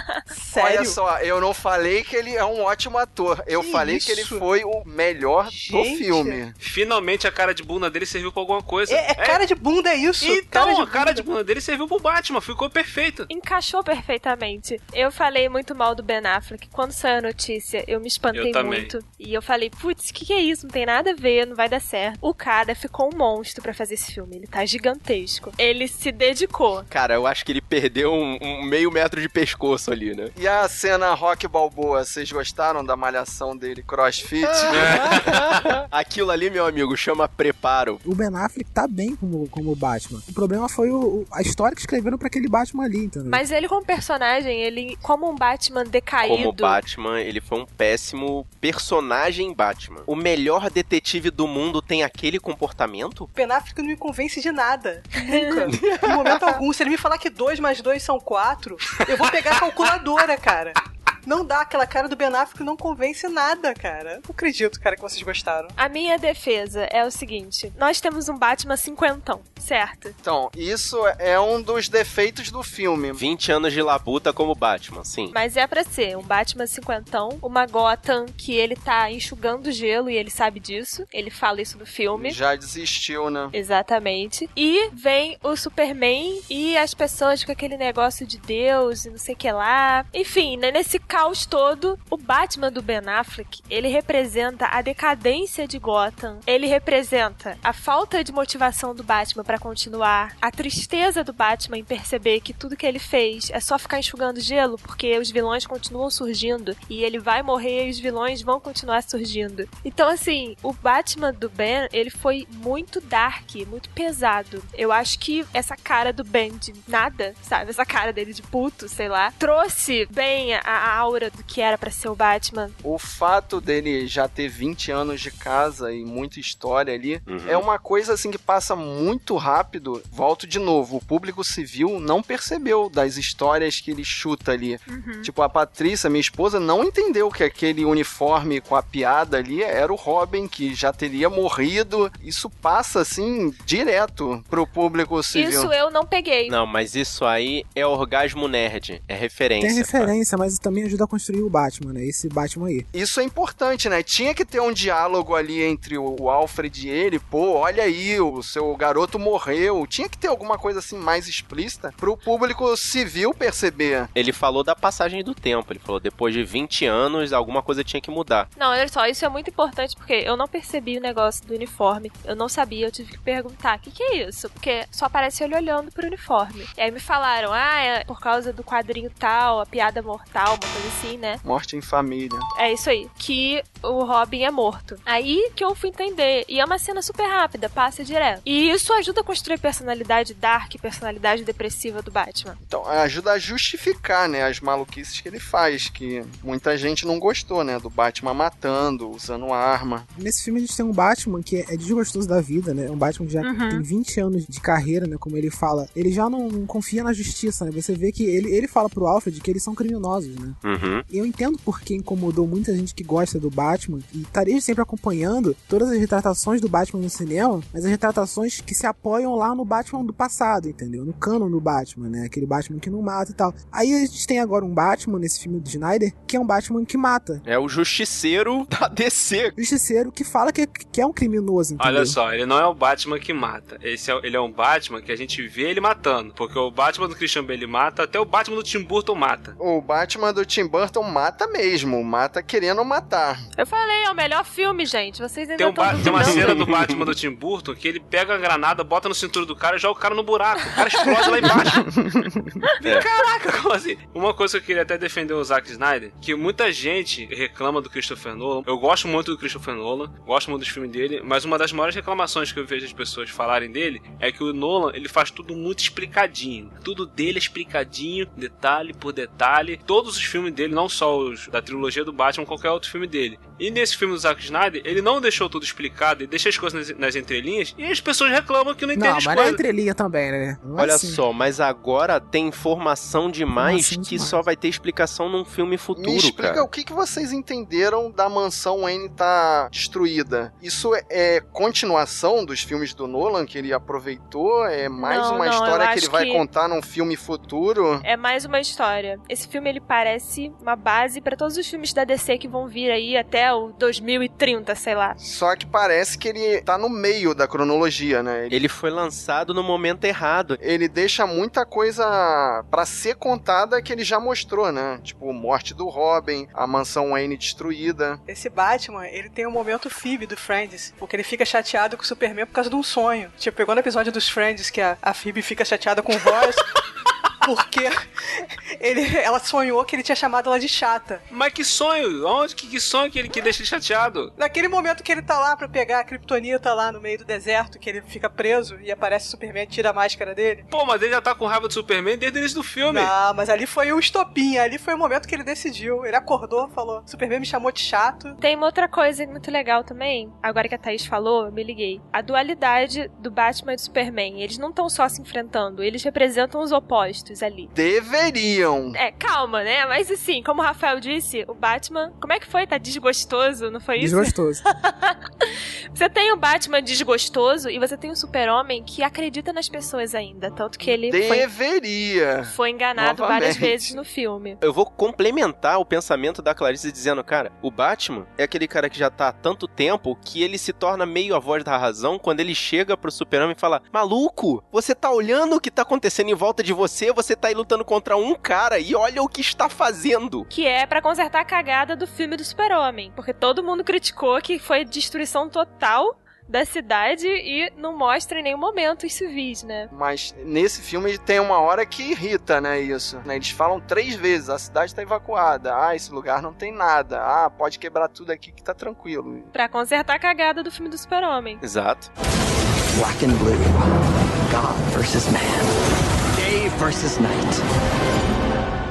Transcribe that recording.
Sério? Olha só, eu não falei que ele é um ótimo ator. Eu Que falei que ele isso? foi o melhor do Gente. filme. Finalmente a cara de bunda dele serviu pra alguma coisa. É, é cara de bunda, é isso? Então, a cara de bunda dele serviu pro Batman, ficou perfeito. Encaixou perfeitamente. Eu falei muito mal do Ben Affleck. Quando saiu a notícia, eu me espantei Eu muito. E eu falei, putz, o que, que é isso? Não tem nada a ver, não vai dar certo. O cara ficou um monstro pra fazer esse filme. Ele tá gigantesco. Ele se dedicou. Cara, eu acho que ele perdeu um, um meio metro de pescoço ali, né? E a cena Rock Balboa, vocês gostaram da malhação dele, crossfit? Aquilo ali, meu amigo, chama preparo. O Ben Affleck tá bem como, como Batman. O problema foi o, a história que escreveram pra aquele Batman ali, entendeu? Mas ele, como personagem, ele, como um Batman decaído. Como Batman, ele foi um péssimo personagem Batman. O melhor detetive do mundo tem aquele comportamento? Affleck não me convence de nada. Nunca. Em momento algum. Se ele me falar que 2 mais 2 são 4, eu vou pegar a calculadora, cara. Não dá, aquela cara do Ben Affleck não convence nada, cara. Não acredito, cara, que vocês gostaram. A minha defesa é o seguinte: nós temos um Batman cinquentão, certo? Então, isso é um dos defeitos do filme. 20 anos de labuta como Batman, sim. Mas é pra ser um Batman cinquentão, uma Gotham que ele tá enxugando gelo e ele sabe disso. Ele fala isso no filme. Já desistiu, né? Exatamente. E vem o Superman e as pessoas com aquele negócio de Deus e não sei o que lá. Enfim, né, nesse caos todo, o Batman do Ben Affleck, ele representa a decadência de Gotham. Ele representa a falta de motivação do Batman pra continuar, a tristeza do Batman em perceber que tudo que ele fez é só ficar enxugando gelo porque os vilões continuam surgindo e ele vai morrer e os vilões vão continuar surgindo. Então, assim, o Batman do Ben, ele foi muito dark, muito pesado. Eu acho que essa cara do Ben de nada, sabe? Essa cara dele de puto, sei lá, trouxe bem a, a aura do que era pra ser o Batman. O fato dele já ter 20 anos de casa e muita história ali Uhum. é uma coisa assim que passa muito rápido. Volto de novo, o público civil não percebeu das histórias que ele chuta ali. Tipo, a Patrícia, minha esposa, não entendeu que aquele uniforme com a piada ali era o Robin, que já teria morrido. Isso passa assim direto pro público civil. Isso eu não peguei. Não, mas isso aí é orgasmo nerd. É referência. Tem referência, mas também às ajuda a construir o Batman, né? Esse Batman aí. Isso é importante, né? Tinha que ter um diálogo ali entre o Alfred e ele. Pô, olha aí, o seu garoto morreu. Tinha que ter alguma coisa assim mais explícita pro público civil perceber. Ele falou da passagem do tempo. Ele falou, depois de 20 anos, alguma coisa tinha que mudar. Não, olha só, isso é muito importante porque eu não percebi o negócio do uniforme. Eu não sabia, eu tive que perguntar: o que, que é isso? Porque só aparece ele olhando pro uniforme. E aí me falaram: ah, é por causa do quadrinho tal, a piada mortal, uma coisa assim, né? Morte em família. É isso aí. Que o Robin é morto. Aí que eu fui entender. E é uma cena super rápida, passa direto. E isso ajuda a construir a personalidade dark, personalidade depressiva do Batman. Então, ajuda a justificar, né, as maluquices que ele faz, que muita gente não gostou, né, do Batman matando, usando arma. Nesse filme a gente tem um Batman que é desgostoso da vida, né? Um Batman que já Uhum. tem 20 anos de carreira, né? Como ele fala. Ele já não, não confia na justiça, né? Você vê que ele, ele fala pro Alfred que eles são criminosos, né? Uhum. Eu entendo porque incomodou muita gente que gosta do Batman e estaria sempre acompanhando todas as retratações do Batman no cinema, mas as retratações que se apoiam lá no Batman do passado, entendeu? No canon do Batman, né? Aquele Batman que não mata e tal. Aí a gente tem agora um Batman nesse filme do Snyder que é um Batman que mata. É o justiceiro da DC. Justiceiro que fala que, que é um criminoso, entendeu? Olha só, ele não é o Batman que mata. Esse é, ele é um Batman que a gente vê ele matando. Porque o Batman do Christian Bale mata, até o Batman do Tim Burton mata. O Batman do Tim Burton mata mesmo, mata querendo matar. Eu falei, é o melhor filme, gente. Vocês ainda Tem, um ba- tem uma cena do Batman do Tim Burton que ele pega a granada, bota no cinturão do cara e joga o cara no buraco. O cara explode lá embaixo. É. Caraca, como assim? Uma coisa que eu queria até defender o Zack Snyder, que muita gente reclama do Christopher Nolan. Eu gosto muito do Christopher Nolan, gosto muito dos filmes dele, mas uma das maiores reclamações que eu vejo as pessoas falarem dele é que o Nolan, ele faz tudo muito explicadinho. Tudo dele é explicadinho, detalhe por detalhe. Todos os filmes dele, não só os da trilogia do Batman, qualquer outro filme dele. E nesse filme do Zack Snyder, ele não deixou tudo explicado, ele deixa as coisas nas, nas entrelinhas e as pessoas reclamam que não entendem Não, as mas é coisas. entrelinha também, né? Não é Olha assim. só, mas agora tem informação demais Informação que demais. só vai ter explicação num filme futuro, Me explica cara. o que, que vocês entenderam da mansão Wayne tá destruída. Isso é, continuação dos filmes do Nolan que ele aproveitou? É mais Não, uma não, história que ele vai que- contar num filme futuro? É mais uma história. Esse filme ele parece uma base pra todos os filmes da DC que vão vir aí até o 2030, sei lá. Só que parece que ele tá no meio da cronologia, né? Ele, Ele foi lançado no momento errado. ele deixa muita coisa pra ser contada que ele já mostrou, né? Tipo, morte do Robin, a mansão Wayne destruída. Esse Batman, ele tem um momento Phoebe do Friends, porque ele fica chateado com o Superman por causa de um sonho. Tipo, pegou no episódio dos Friends que a, a Phoebe fica chateada com o Royce. Porque ele, ela sonhou que ele tinha chamado ela de chata. Mas que sonho? Onde que, que sonho que ele que deixa ele chateado? Naquele momento que ele tá lá pra pegar a Kryptonita lá no meio do deserto, que ele fica preso e aparece o Superman e tira a máscara dele. Pô, mas ele já tá com raiva do Superman desde o início do filme. Não, mas ali foi o estopim, ali foi o momento que ele decidiu. Ele acordou, falou: Superman me chamou de chato. Tem uma outra coisa muito legal também. Agora que a Thaís falou, eu me liguei. A dualidade do Batman e do Superman. Eles não estão só se enfrentando, eles representam os opostos ali. Deveriam. É, calma, né? Mas assim, como o Rafael disse, o Batman. Como é que foi? Tá desgostoso, não foi isso? Desgostoso. Você tem o Batman desgostoso e você tem o Super-Homem que acredita nas pessoas ainda. Tanto que ele foi, Deveria. foi enganado várias Novamente. vezes no filme. Eu vou complementar o pensamento da Clarice dizendo, cara, o Batman é aquele cara que já tá há tanto tempo que ele se torna meio a voz da razão quando ele chega pro Super-Homem e fala: Maluco, você tá olhando o que tá acontecendo em volta de você, você tá aí lutando contra um cara e olha o que está fazendo. Que é pra consertar a cagada do filme do Super-Homem. Porque todo mundo criticou que foi destruição total da cidade e não mostra em nenhum momento os civis, né? Mas nesse filme tem uma hora que irrita, né, isso. né? Eles falam três vezes, a cidade tá evacuada. Ah, esse lugar não tem nada. Ah, pode quebrar tudo aqui que tá tranquilo. Pra consertar a cagada do filme do Super-Homem. Exato. Black and blue. God versus man. Day versus night.